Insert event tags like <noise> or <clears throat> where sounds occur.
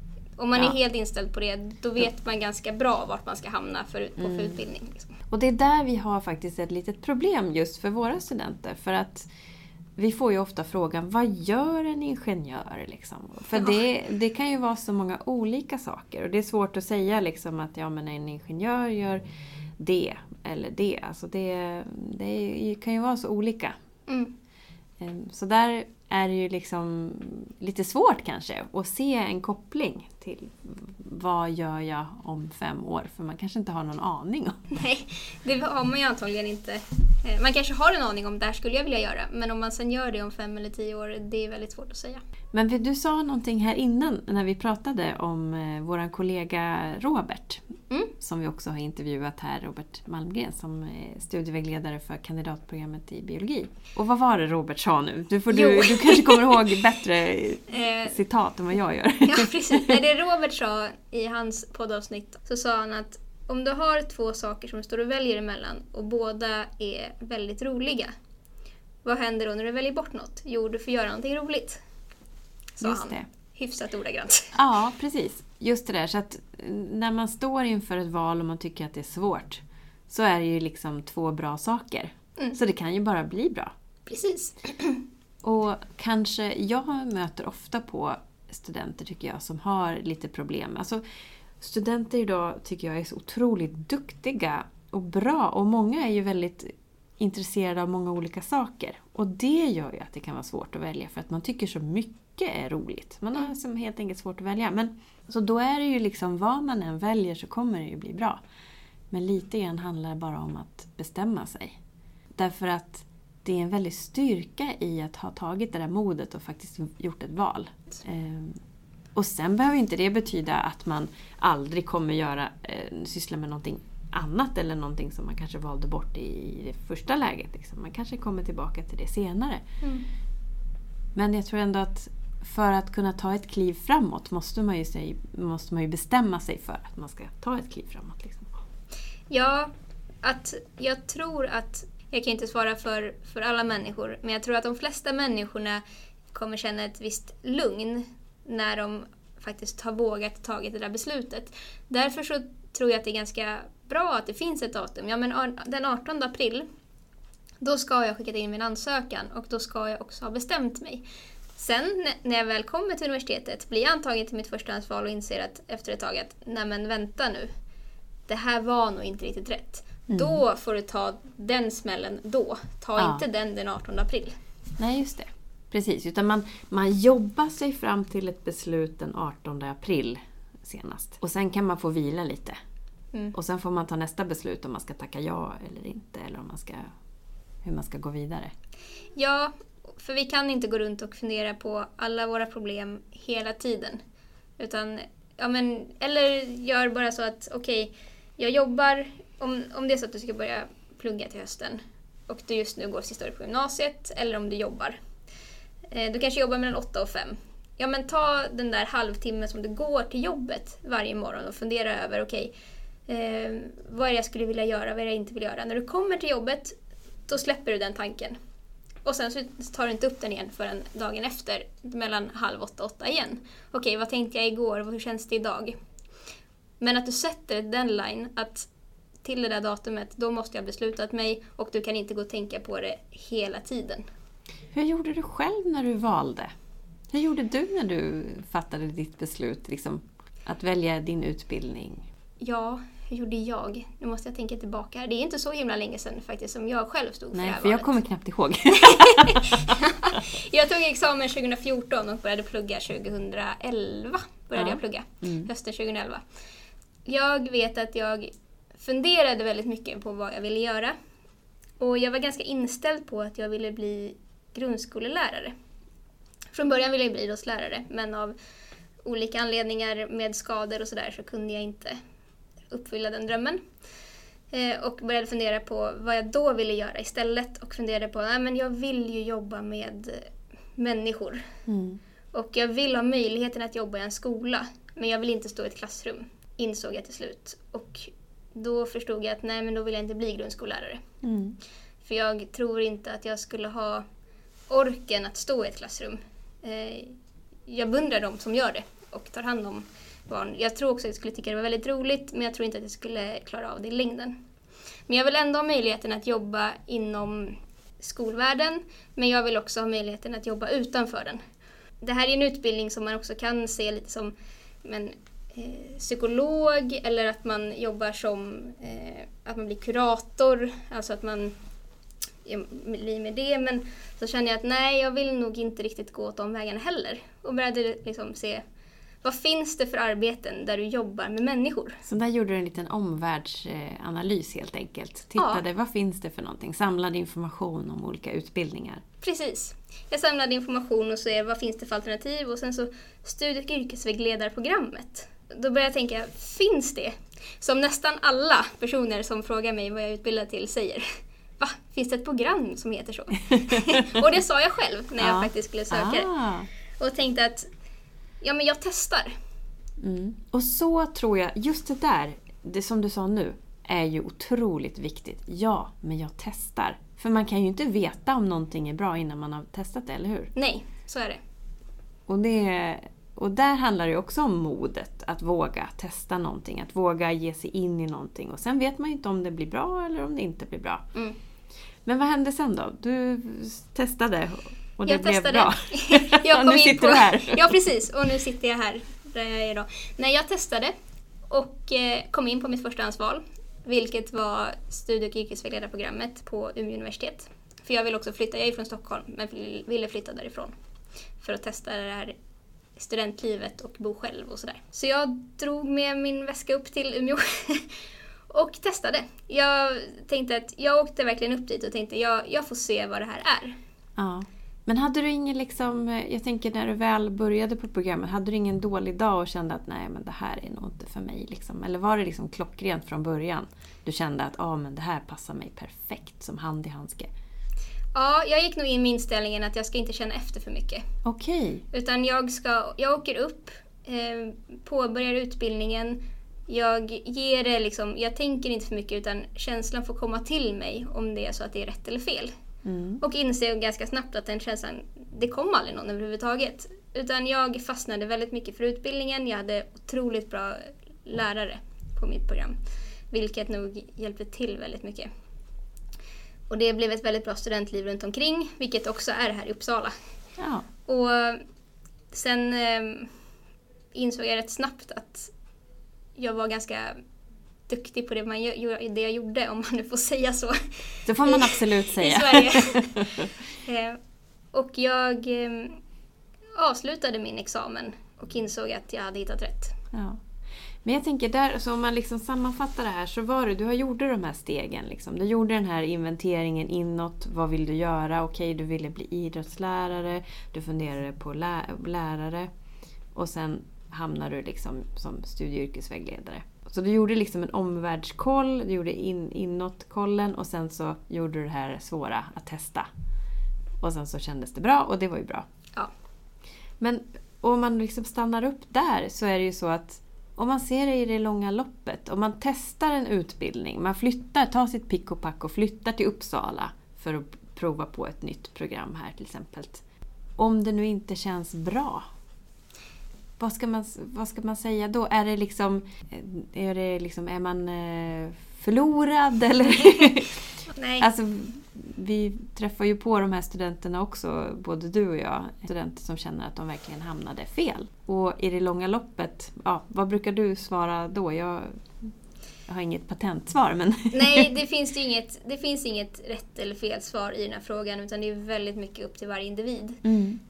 Om man Ja. är helt inställd på det, då vet man ganska bra vart man ska hamna för, på Mm. för utbildning. Liksom. Och det är där vi har faktiskt ett litet problem just för våra studenter. För att vi får ju ofta frågan, vad gör en ingenjör? Liksom? För Ja. det, det kan ju vara så många olika saker. Och det är svårt att säga liksom att ja, men en ingenjör gör det eller det. Alltså det, det kan ju vara så olika. Mm. Ehm, Så där är det ju liksom lite svårt kanske att se en koppling till vad gör jag om fem år? För man kanske inte har någon aning om. <laughs> Nej, det har man ju antagligen inte. Eh, Man kanske har en aning om det här skulle jag vilja göra, men om man sen gör det om fem eller tio år, det är väldigt svårt att säga. Men du sa någonting här innan när vi pratade om eh, vår kollega Robert. Mm. Som vi också har intervjuat här, Robert Malmgren som är studievägledare för kandidatprogrammet i biologi. Och vad var det Robert sa nu? Du, får, du, du kanske kommer ihåg <laughs> bättre Eh, citat än vad jag gör. Ja, precis. Nej, det Robert sa i hans poddavsnitt så sa han att om du har två saker som du står och väljer emellan och båda är väldigt roliga, vad händer då när du väljer bort något? Jo, du får göra någonting roligt. Sa Just han. det. Hyfsat ordagrant. <laughs> Ja, precis. Just det där. Så att eh, när man står inför ett val och man tycker att det är svårt så är det ju liksom två bra saker. Mm. Så det kan ju bara bli bra. Precis. <clears throat> Och kanske, jag möter ofta på studenter tycker jag som har lite problem. Alltså, studenter idag tycker jag är så otroligt duktiga och bra och många är ju väldigt intresserade av många olika saker. Och det gör ju att det kan vara svårt att välja för att man tycker så mycket är roligt. Man har som helt enkelt svårt att välja. Men, så då är det ju liksom vad man än väljer så kommer det ju bli bra. Men lite grann handlar det bara om att bestämma sig. Därför att det är en väldig styrka i att ha tagit det där modet och faktiskt gjort ett val. Ehm, och sen behöver inte det betyda att man aldrig kommer göra, eh, syssla med någonting annat eller någonting som man kanske valde bort i det första läget. Liksom. Man kanske kommer tillbaka till det senare. Mm. Men jag tror ändå att för att kunna ta ett kliv framåt måste man ju, sig, måste man ju bestämma sig för att man ska ta ett kliv framåt. Liksom. Ja, att jag tror att, jag kan inte svara för, för alla människor, men jag tror att de flesta människorna kommer känna ett visst lugn när de faktiskt har vågat tagit det där beslutet. Därför så tror jag att det är ganska bra att det finns ett datum. Ja, men den 18 april, då ska jag skicka in min ansökan och då ska jag också ha bestämt mig. Sen när jag väl kommer till universitetet, blir jag antagen till mitt förstahandsval och inser att efter ett tag att nej men vänta nu, det här var nog inte riktigt rätt. Mm. Då får du ta den smällen då. Ta ja. inte den den 18 april. Nej, just det. Precis, utan man, man jobbar sig fram till ett beslut den 18 april senast. Och sen kan man få vila lite. Mm. Och sen får man ta nästa beslut om man ska tacka ja eller inte, eller om man ska, hur man ska gå vidare. Ja, för vi kan inte gå runt och fundera på alla våra problem hela tiden. Utan, ja men, eller gör bara så att, okej, okay, jag jobbar, om, om det är så att du ska börja plugga till hösten och du just nu går sista året på gymnasiet, eller om du jobbar. Eh, du kanske jobbar mellan 8 och 5. Ja men ta den där halvtimmen som du går till jobbet varje morgon och fundera över, okej, okay, eh, vad är det jag skulle vilja göra, vad är det jag inte vill göra? När du kommer till jobbet, då släpper du den tanken. Och sen så tar du inte upp den igen förrän dagen efter, mellan halv åtta och åtta igen. Okej, vad tänkte jag igår? Hur känns det idag? Men att du sätter ett deadline, att till det där datumet, då måste jag ha beslutat mig och du kan inte gå och tänka på det hela tiden. Hur gjorde du själv när du valde? Hur gjorde du när du fattade ditt beslut liksom, att välja din utbildning? Ja, hur gjorde jag? Nu måste jag tänka tillbaka. Det är inte så himla länge sedan faktiskt som jag själv stod för Nej, det här för jag kommer knappt ihåg. <laughs> jag tog examen 2014 och började plugga 2011. Började ja. jag plugga, mm. hösten 2011. Jag vet att jag funderade väldigt mycket på vad jag ville göra. Och jag var ganska inställd på att jag ville bli grundskolelärare. Från början ville jag bli idrottslärare men av olika anledningar med skador och sådär så kunde jag inte uppfylla den drömmen. Eh, och började fundera på vad jag då ville göra istället och funderade på att jag vill ju jobba med människor. Mm. Och jag vill ha möjligheten att jobba i en skola men jag vill inte stå i ett klassrum, insåg jag till slut. Och då förstod jag att nej, men då vill jag inte bli grundskollärare. Mm. För jag tror inte att jag skulle ha orken att stå i ett klassrum. Eh, jag beundrar de som gör det och tar hand om barn. Jag tror också att jag skulle tycka det var väldigt roligt men jag tror inte att jag skulle klara av det i längden. Men jag vill ändå ha möjligheten att jobba inom skolvärlden men jag vill också ha möjligheten att jobba utanför den. Det här är en utbildning som man också kan se lite som men, eh, psykolog eller att man jobbar som eh, att man blir kurator, alltså att man blir med det. Men så känner jag att nej, jag vill nog inte riktigt gå åt de vägarna heller. Och började liksom se vad finns det för arbeten där du jobbar med människor? Så där gjorde du en liten omvärldsanalys helt enkelt. Tittade, ja. vad finns det för någonting? Samlade information om olika utbildningar. Precis. Jag samlade information och så vad finns det för alternativ? Och sen så studie och yrkesvägledarprogrammet. Då började jag tänka, finns det? Som nästan alla personer som frågar mig vad jag är utbildad till säger. Va? Finns det ett program som heter så? <laughs> och det sa jag själv när jag ja. faktiskt skulle söka. Ah. Och tänkte att ja men jag testar. Mm. Och så tror jag, just det där, det som du sa nu, är ju otroligt viktigt. Ja, men jag testar. För man kan ju inte veta om någonting är bra innan man har testat det, eller hur? Nej, så är det. Och, det, och där handlar det också om modet, att våga testa någonting, att våga ge sig in i någonting. Och sen vet man ju inte om det blir bra eller om det inte blir bra. Mm. Men vad hände sen då? Du testade och det jag blev testade. bra. <laughs> jag kom nu sitter på, du här. ja, precis. Och nu sitter jag här där jag är idag. Nej, jag testade och eh, kom in på mitt förstahandsval. Vilket var studie och yrkesvägledarprogrammet på Umeå universitet. För jag vill också flytta, jag är från Stockholm men ville flytta därifrån. För att testa det här studentlivet och bo själv och sådär. Så jag drog med min väska upp till Umeå <laughs> och testade. Jag tänkte att jag åkte verkligen upp dit och tänkte jag, jag får se vad det här är. Ja. Men hade du ingen, liksom, jag tänker när du väl började på programmet, hade du ingen dålig dag och kände att nej men det här är nog inte för mig? Liksom? Eller var det liksom klockrent från början? Du kände att ah, men det här passar mig perfekt som hand i handske? Ja, jag gick nog in med inställningen att jag ska inte känna efter för mycket. Okej. Okay. Utan jag, ska, jag åker upp, eh, påbörjar utbildningen, Jag ger det liksom, jag tänker inte för mycket utan känslan får komma till mig om det är så att det är rätt eller fel. Mm. Och inser ganska snabbt att den känslan, det kom aldrig någon överhuvudtaget. Utan jag fastnade väldigt mycket för utbildningen. Jag hade otroligt bra lärare på mitt program. Vilket nog hjälpte till väldigt mycket. Och det blev ett väldigt bra studentliv runt omkring, vilket också är här i Uppsala. Ja. Och sen eh, insåg jag rätt snabbt att jag var ganska duktig på det, man, det jag gjorde, om man nu får säga så. Det får man absolut I säga. Sverige. <laughs> eh, och jag eh, avslutade min examen och insåg att jag hade hittat rätt. Ja. Men jag tänker, där, så om man liksom sammanfattar det här så var det, du har gjort de här stegen. Liksom. Du gjorde den här inventeringen inåt. Vad vill du göra? Okej, du ville bli idrottslärare. Du funderade på lä lärare. Och sen hamnar du liksom som studie och yrkesvägledare. Så du gjorde liksom en omvärldskoll, du gjorde in, inåtkollen och sen så gjorde du det här svåra att testa. Och sen så kändes det bra och det var ju bra. Ja. Men om man liksom stannar upp där så är det ju så att om man ser det i det långa loppet, om man testar en utbildning, man flyttar, tar sitt pick och pack och flyttar till Uppsala för att prova på ett nytt program här till exempel. Om det nu inte känns bra, vad ska man, vad ska man säga då? Är det liksom, är, det liksom, är man eh, förlorad <laughs> eller? Nej. Alltså, vi träffar ju på de här studenterna också, både du och jag. Studenter som känner att de verkligen hamnade fel. Och i det långa loppet, ja, vad brukar du svara då? Jag, jag har inget patentsvar men... Nej, <laughs> det finns, inget, det finns inget rätt eller fel svar i den här frågan utan det är väldigt mycket upp till varje individ. Mm.